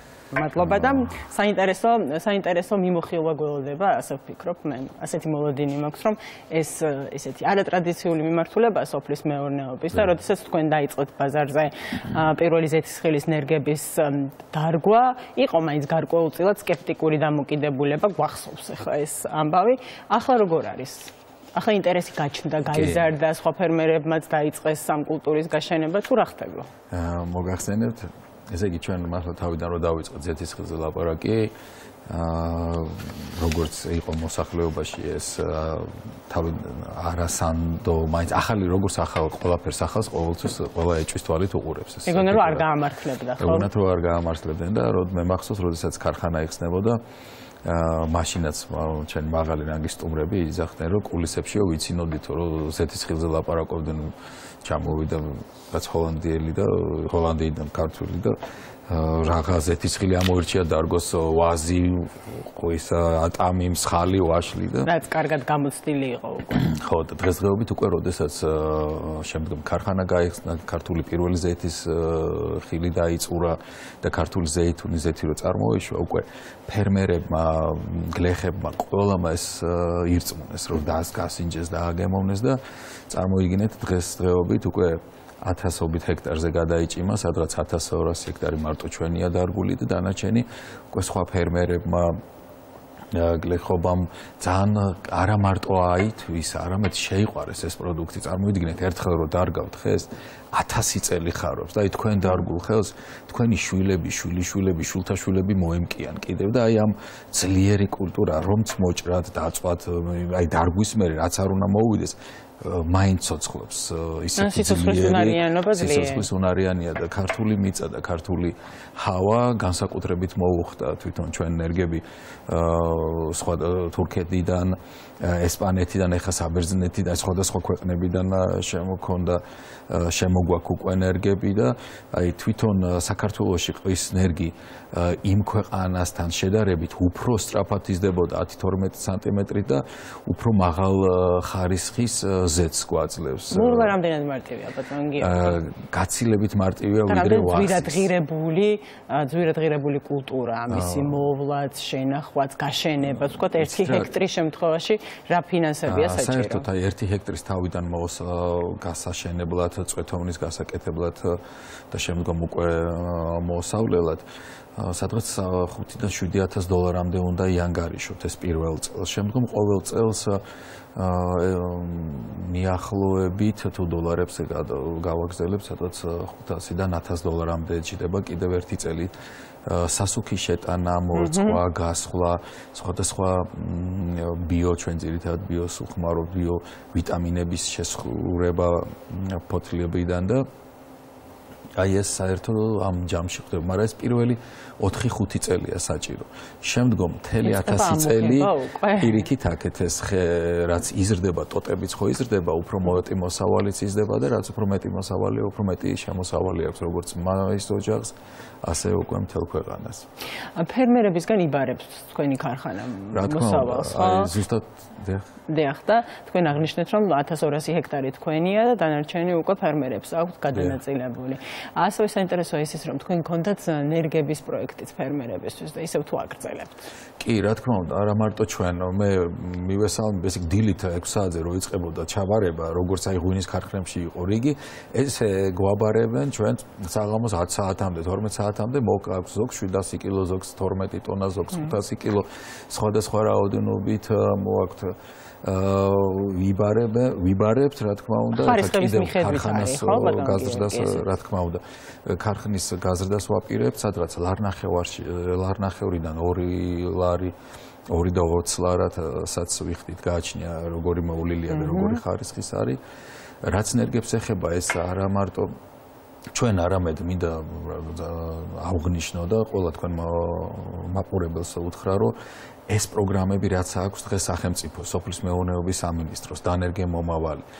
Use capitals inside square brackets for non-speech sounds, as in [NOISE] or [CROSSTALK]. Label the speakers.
Speaker 1: მადლობა და საინტერესო საინტერესო მიმოხილვა გველოდება, ასე ვფიქრობ მე. ასეთი მოლოდინი მაქვს, რომ ეს ესეთი არატრადიციული მიმართულება სოფლის მეურნეობის და როდესაც თქვენ დაიწყეთ ბაზარზე პირველი ზეთისხილის ნერგების დარგვა, იყო მაინც გარკვეულწილად скеპტიკური დამოკიდებულება გვახსოვს ახლა ეს ამბავი. ახლა როგორ არის? ახლა ინტერესი გაჩნდა, გაიზარდა, სხვა ფერმერებმაც დაიწყეს სამ კულტურის გაშენება თუ რა ხდება?
Speaker 2: მოგახსენებთ, ესე იგი ჩვენ მართლა თავიდან რო დავიწყეთ ზეთისხილზე ლაპარაკი აა როგორც იყო მოსახლეობაში ეს თავი არასანდო მაინც ახალი როგორც ახალ ყველაფერს ახალს ყოველთვის ყველა ეჭვის თვალით უყურებს
Speaker 1: ეს. ეგონა რომ არ გაამართლებდა
Speaker 2: ხო? ეგონა რომ არ გაამართლებდნენ და რომ მე მახსოვს როდესაც ქარხანა იხსნებოდა აა მაშინაც ჩვენ მაღალი რანგის სტუმრები იძახდნენ რომ კულისებშიო ვიცინოდითო რომ ზეთისხილზე ლაპარაკობდნენ ჩამოვიდა რაც ჰოლანდიელი და ჰოლანდიიდან ქართული და რაღაცეთი ცხილი ამოერჩია დარგოს ვაზი ყოის ატამი მსხალი ვაშლი და
Speaker 1: რაც კარგად გამოცდილი იყო უკვე. [COUGHS]
Speaker 2: ხო და დღესდღეობით უკვე როდესაც შემდგომ ქარხანა გაიხსნა ქართული პირველი ზეთის ხილი დაიწურა და ქართული ზეითუნის ზეთი რო წარმოიშვა უკვე ფერმერებმა გლეხებმა ყველამ ეს ირწმუნეს რომ დასგასინჯეს და აგემოვნეს და წარმოიდგინეთ დღესდღეობით უკვე ათასობით ჰექტარზე გადაიჭიმა, სადღაც 1200 ჰექტარი მარტო ჩვენია დარგული და დანარჩენი უკვე სხვა ფერმერებმა გლეხობამ ძალიან არა მარტო აითვის, არამედ შეიყვარეს ეს პროდუქტი. წარმოიდგინეთ, ერთხელ რო დარგავთ ხეს 1000 წელი ხარობს და აი თქვენ დარგულ ხელს თქვენი შვილები, შვილიშვილები, შულთაშვილები მოემკიან კიდევ და აი ამ ძლიერი კულტურა რომც მოჭრათ, დაწვათ, აი დარგვის მერე რაც არ უნდა მოუვიდეს, მაინც ცოცხლობს
Speaker 1: ისეთი ძლიერია
Speaker 2: სიცოცხლის უნარიანია და ქართული მიწა და ქართული ჰავა განსაკუთრებით მოუხდა თვითონ ჩვენ ენერგები სხვა თურქეთიდან ესპანეთიდან ეხა საბერძნეთიდან სხვადასხვა ქვეყნებიდან შემოქონდა შემოგვაქვს უკვე ენერგები და აი თვითონ საქართველოსი ყვის ენერგი იმ ქვეყანასთან შედარებით უფრო სწრაფად იზრდებოდა 10-12 სანტიმეტრი და უფრო მაღალ ხარისხის ზეთს გვაძლევს.
Speaker 1: ნუ რამდენად მარტივია ბატონგი? აა
Speaker 2: გაცილებით მარტივია ვიდრე ვახს.
Speaker 1: ძვირად ღირებული, ძვირად ღირებული კულტურა, ამისი მოვლაც, შენახვაც, გაშენება, თქვა 1 ჰექტრის შემთხვევაში რა ფინანსებია საჭირო?
Speaker 2: საერთოდ აი 1 ჰექტრის თავიდან მოს გასაშენებლად, წვეთოვნის გასაკეთებლად და შემდგომ უკვე მოსავლელად სადღაც 5-დან 7000 დოლარამდე უნდა იანგარიშოთ ეს პირველ წელს. შემდგომ ყოველ წელს მიახლოებით თუ დოლარებს გავაგზავნებ, სადღაც 500-დან 1000 დოლარამდე ჩიდება კიდევ ერთი წელი სასუქი შეტანა, მოწყვა, გასხლა, სხვადასხვა ბიო ჩვენ ძირითადად ბიოსუხმარო ბიო ვიტამინების შესხურება ფოთლებიდან და აი ეს საერთოდ ამ ჯამში ხდება, მაგრამ ეს პირველი 4-5 წელია საჭირო. შემდგომ მთელი 1000 წელი პირიქით აქეთ ეს რაც იზრდება, ტოტებიც ხო იზრდება, უფრო მეტი მოსავალიც იზრდება და რაც უფრო მეტი მოსავალია, უფრო მეტი შემოსავალი აქვს როგორც მაის ოჯახს, ასე უკვე მთელ ქვეყანას.
Speaker 1: ფერმერებისგან იბარებს თქვენი ქარხანა მოსავალს,
Speaker 2: ხო? აი ზუსტად
Speaker 1: დიახ და თქვენ აღნიშნეთ რომ 1200 ჰექტარი თქვენია და დანარჩენი უკვე ფერმერებს აქვს გადანაწილებული. ასევე საინტერესოა ის ის რომ თქვენ კონდაც ენერგების პროექტიც ფერმერებისთვის და ისევ თუ აგრძელებთ.
Speaker 2: კი, რა თქმა უნდა, არა მარტო ჩვენ, მე მივესალმებ ეს დილით 6 საათზე რო იწყებოდა ჩაბარება, როგორც აი ღვინის ქარხნებში იყო რიგი, ესე გვაბარებენ ჩვენ საღამოს 10 საათამდე, 12 საათამდე მოკლავს ზოგ 700 კილო, ზოგ 12 ტონა, ზოგ 500 კილო სხვადასხვა რაოდენობით მოაქვთ ვიბარებ ვიბარებთ რა თქმა უნდა
Speaker 1: კიდევ
Speaker 2: ქარხანას გაზრდას რა თქმა უნდა ქარხნის გაზრდას ვაპირებთ, სადღაც ლარნახევარში, ლარნახევრიდან 2 ლარი 2.20 ლარათაც ვიხდით გააჩნია როგორი მოულილია და როგორი ხარისხის არის. რაც ნერგებს ეხება ეს არა მარტო ჩვენ არამედ მინდა აღნიშნო და ყველა თქვენ მაყურებელს უთხრა რომ ეს პროგრამები რაც აქვს დღეს სახელმწიფო სოფლის მეურნეობის სამინისტროს დანერგე მომავალი